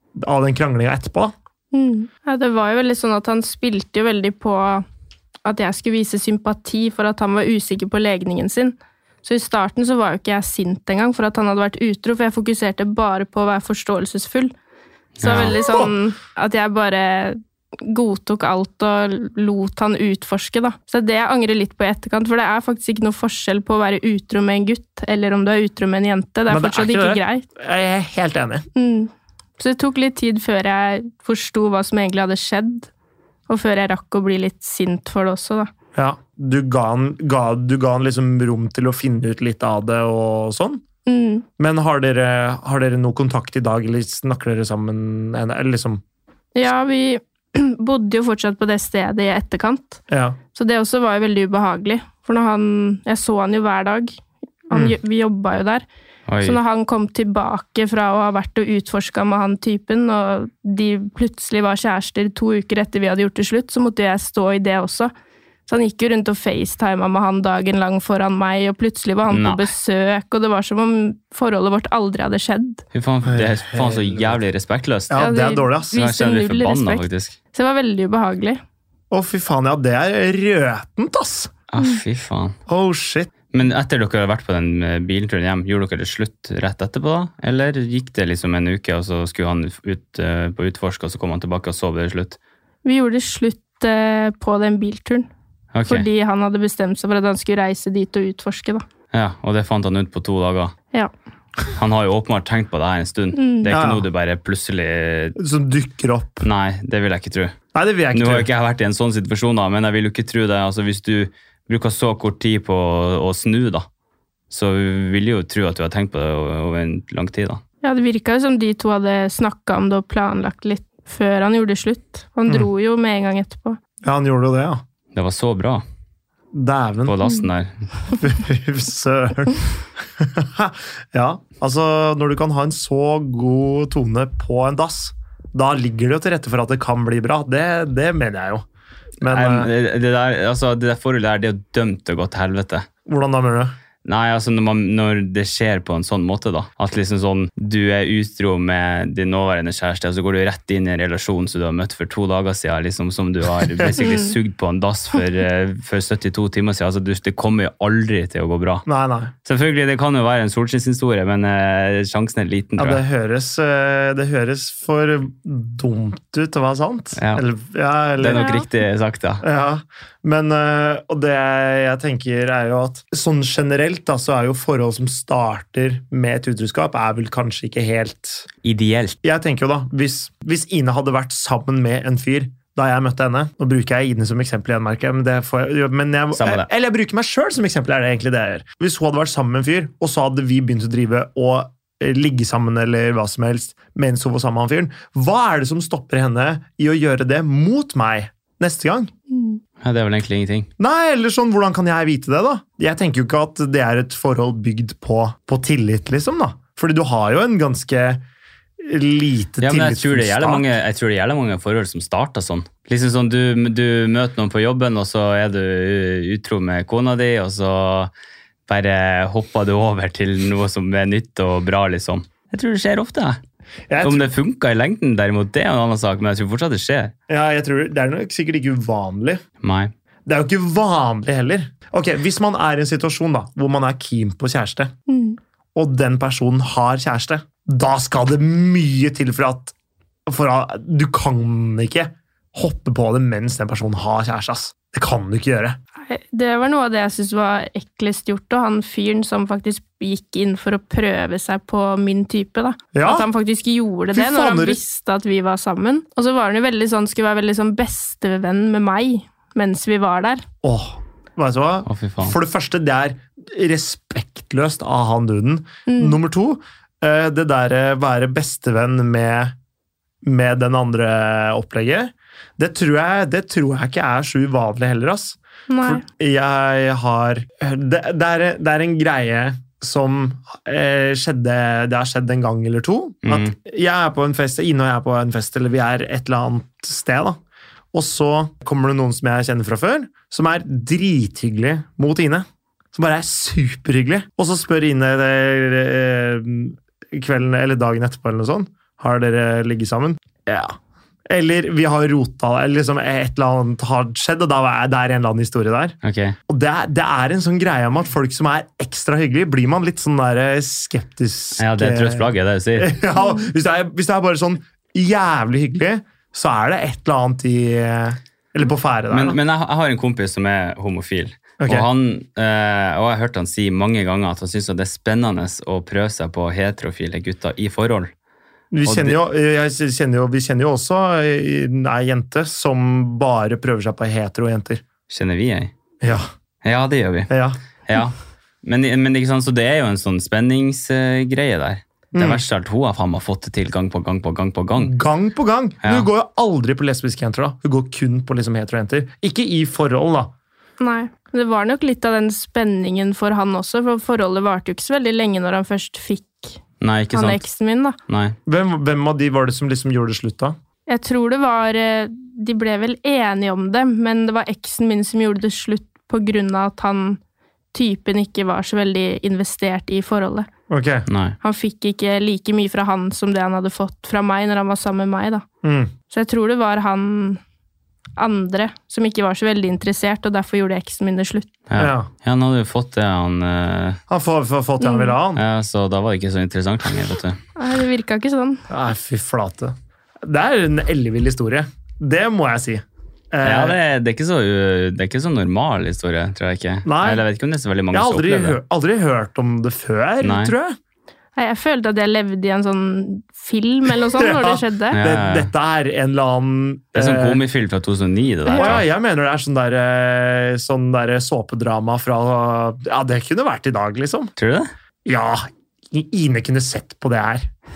all den kranglinga etterpå. da. Mm. Ja, det var jo veldig sånn at han spilte jo veldig på at jeg skulle vise sympati for at han var usikker på legningen sin. Så i starten så var jo ikke jeg sint engang for at han hadde vært utro, for jeg fokuserte bare på å være forståelsesfull. Så det var Ja. veldig sånn at jeg bare godtok alt og lot han utforske, da. Så det er det jeg angrer litt på i etterkant, for det er faktisk ikke noe forskjell på å være utro med en gutt, eller om du er utro med en jente. Det Men er det er fortsatt ikke ikke det. greit. Jeg er helt enig. Mm. Så det tok litt tid før jeg forsto hva som egentlig hadde skjedd, og før jeg rakk å bli litt sint for det også, da. Ja. Du ga han, ga, du ga han liksom rom til å finne ut litt av det og sånn. Mm. Men har dere, har dere noe kontakt i dag, eller snakker dere sammen? Eller liksom Ja, vi bodde jo fortsatt på det stedet i etterkant. Ja. Så det også var jo veldig ubehagelig. For når han Jeg så han jo hver dag. Han, Mm. jo- Vi jobba jo der. Oi. Så når han kom tilbake fra å ha vært og utforska med han typen, og de plutselig var kjærester to uker etter vi hadde gjort det slutt, så måtte jo jeg stå i det også. Så han gikk jo rundt og facetima med han dagen lang foran meg, og plutselig var han Nei. på besøk, og det var som om forholdet vårt aldri hadde skjedd. Fy faen, det er faen så jævlig respektløst. ja, Ja, det er de- dårlig, ass. vi- jeg kjenner litt viser null forbanna, respekt. faktisk. Så det var veldig ubehagelig. Å, fy faen, ja, det er røtent, ass! Ja, Mm. fy faen. Oh, shit. Men etter dere har vært på den eh, bilturen hjem, gjorde dere det slutt rett etterpå da? Eller gikk det liksom en uke, og så skulle han ut eh, på utforsk, og så kom han tilbake og sov det slutt? Vi gjorde slutt eh, på den bilturen, Ok, fordi han hadde bestemt seg for at han skulle reise dit og utforske, da. ja, og det fant han ut på to dager. Ja. Han har jo åpenbart tenkt på det her en stund. Mm. Det er Ja, ikke ja. noe du bare plutselig... Som dukker opp. Nei, det vil jeg ikke tro. Nei, det vil jeg Nå ikke har tro. jo ikke jeg vært i en sånn situasjon da, men jeg vil jo ikke tro det. Altså, hvis du bruker så kort tid på å, å snu da, så vil jeg jo tro at du har tenkt på det over over en lang tid da. Ja, det virka jo som de to hadde snakka om det og planlagt litt før han gjorde slutt. Han Mm. dro jo med en gang etterpå. Ja, han gjorde jo det, ja. Det var så bra Dæven. på lasten Mm. der. Fy søren. ja, altså, når du kan ha en så god tone på en dass, da ligger det jo til rette for at det kan bli bra. Det, det mener jeg jo. Men Nei, men eh, det, det, der, altså, det der forholdet der, det er jo dømt til å gå til helvete. hvordan da, mener du? Nei, altså når, man, når det skjer på en sånn måte, da. At liksom sånn, du er utro med din nåværende kjæreste, og så går du rett inn i en relasjon som du har møtt for to dager siden, liksom, som du har basically sugd på en dass for, eh, for 72 timer siden. Altså, du, det kommer jo aldri til å gå bra. Nei, nei. Selvfølgelig, det kan jo være en solskinnshistorie, men eh, sjansen er liten, Ja, tror det jeg. høres, eh, det høres for dumt ut til å være sant. Ja. Eller, ja, Det eller, er nok Ja. riktig sagt, da. Ja, men øh, og det jeg tenker er jo at sånn generelt da, så er jo forhold som starter med et utroskap, er vel kanskje ikke helt Ideelt. Jeg tenker jo da, hvis, hvis Ine hadde vært sammen med en fyr da jeg møtte henne Nå bruker jeg Ine som eksempel igjen, merker jeg, men det får jeg, jo, men jeg Samme det. Eller jeg bruker meg sjøl som eksempel, er det egentlig det jeg gjør. Hvis hun hadde vært sammen med en fyr, og så hadde vi begynt å drive og eh, ligge sammen eller hva som helst mens hun var sammen med han fyren, hva er det som stopper henne i å gjøre det mot meg neste gang? Ja, det er vel egentlig ingenting. Nei, eller sånn, hvordan kan jeg vite det, da? Jeg tenker jo ikke at det er et forhold bygd på, på tillit, liksom, da. Fordi du har jo en ganske lite Ja, men jeg tror, tillitsfull det er jævlig start. mange, jeg tror det er jævlig mange forhold som starter sånn. Liksom sånn, du, du møter noen på jobben, og så er du utro med kona di, og så bare hopper du over til noe som er nytt og bra, liksom. Jeg tror det skjer ofte. jeg. Jeg Om tror, det funker i lengden, derimot, det er en annen sak, men jeg tror fortsatt det skjer. ja, jeg tror, det er nok sikkert ikke uvanlig. Nei. Det er jo ikke vanlig heller. Ok, Hvis man er i en situasjon da, hvor man er keen på kjæreste, Mm. og den personen har kjæreste, da skal det mye til for at, for at Du kan ikke hoppe på det mens den personen har kjæreste. ass. Det kan du ikke gjøre. Nei, Det var noe av det jeg syntes var eklest gjort, og han fyren som faktisk gikk inn for å prøve seg på min type, da. Ja. At han faktisk Fy gjorde det når han fader. visste at vi var sammen. Og så var han jo veldig sånn, skulle være veldig sånn bestevenn med meg mens vi var der. Åh, vet du hva? Å, fy faen. For det første, det er respektløst av han duden. Mm. Nummer to, eh, det der eh, være bestevenn med, med den andre opplegget, det tror, jeg, det tror jeg ikke er så uvanlig heller, ass. Nei. For jeg har det, det, er, det er en greie som eh, skjedde Det har skjedd en gang eller to. At Mhm. jeg er på en fest, Ine og jeg er på en fest, eller vi er et eller annet sted. da. Og så kommer det noen som jeg kjenner fra før, som er drithyggelig mot Ine. Som bare er superhyggelig. Og så spør Ine eh, kvelden eller dagen etterpå eller noe sånt. Har dere ligget sammen? Ja. Eller vi har rota, eller liksom et eller annet har skjedd, og da er det er en eller annen historie der. Ok. Og det er, det er en sånn greie om at folk som er ekstra hyggelige, blir man litt sånn der eh, skeptisk eh, Ja, det er trøst flagget, det du sier. Ja, hvis, det er, hvis det er bare sånn jævlig hyggelig, så er det et eller annet i eh, Eller på ferde der. Men, da. men jeg, jeg har en kompis som er homofil. Ok. Og, han, eh, og jeg har hørt han si mange ganger at han syns det er spennende å prøve seg på heterofile gutter i forhold. vi, og kjenner jo, jeg kjenner jo, vi kjenner jo også eh, ei jente som bare prøver seg på hetero-jenter. Kjenner vi ei? Ja, Ja, det gjør vi. ja. Ja. Men, men ikke sant, så det er jo en sånn spenningsgreie der. Det Mm. verste er at hun har faen meg fått det til gang på gang på gang på gang. Gang på gang! Men Ja. Hun går jo aldri på lesbiske jenter, da. Hun går kun på liksom hetero-jenter. Ikke i forhold, da. Nei. Det var nok litt av den spenningen for han også, for forholdet varte jo ikke så veldig lenge når han først fikk Nei, ikke han sant? eksen min, da. Nei. Hvem, hvem av de var det som liksom gjorde det slutt, da? Jeg tror det var eh, De ble vel enige om det, men det var eksen min som gjorde det slutt på grunn av at han typen ikke var så veldig investert i forholdet. Ok. Nei. Han fikk ikke like mye fra han som det han hadde fått fra meg når han var sammen med meg, da. Mm. Så jeg tror det var han andre som ikke var så veldig interessert, og derfor gjorde eksen min det slutt. Ja. Ja. Ja, han hadde jo fått det, han eh, Han får, får, får til han vil ha, han. ja, Så da var det ikke så interessant lenger, vet du. Nei, det virka ikke sånn. Nei, fy flate. Det er en ellevill historie. Det må jeg si. Eh, Ja, det, det, er ikke så, uh, det er ikke så normal historie, tror jeg ikke. Nei. Eller jeg vet ikke om det er så veldig jeg mange har som aldri, opplever det. hø- aldri hørt om det før, Nei. tror jeg. Nei, Jeg følte at jeg levde i en sånn film eller noe sånt når Sånn det Ja. skjedde. Ja. Det, dette er en eller annen Det er sånn eh, komifilm fra 2009, det Å der. ja, tror jeg. jeg mener det er sånn der, eh, sånn der såpedrama fra Ja, det kunne vært i dag, liksom. Tror du det? Ja, Ine kunne sett på det her.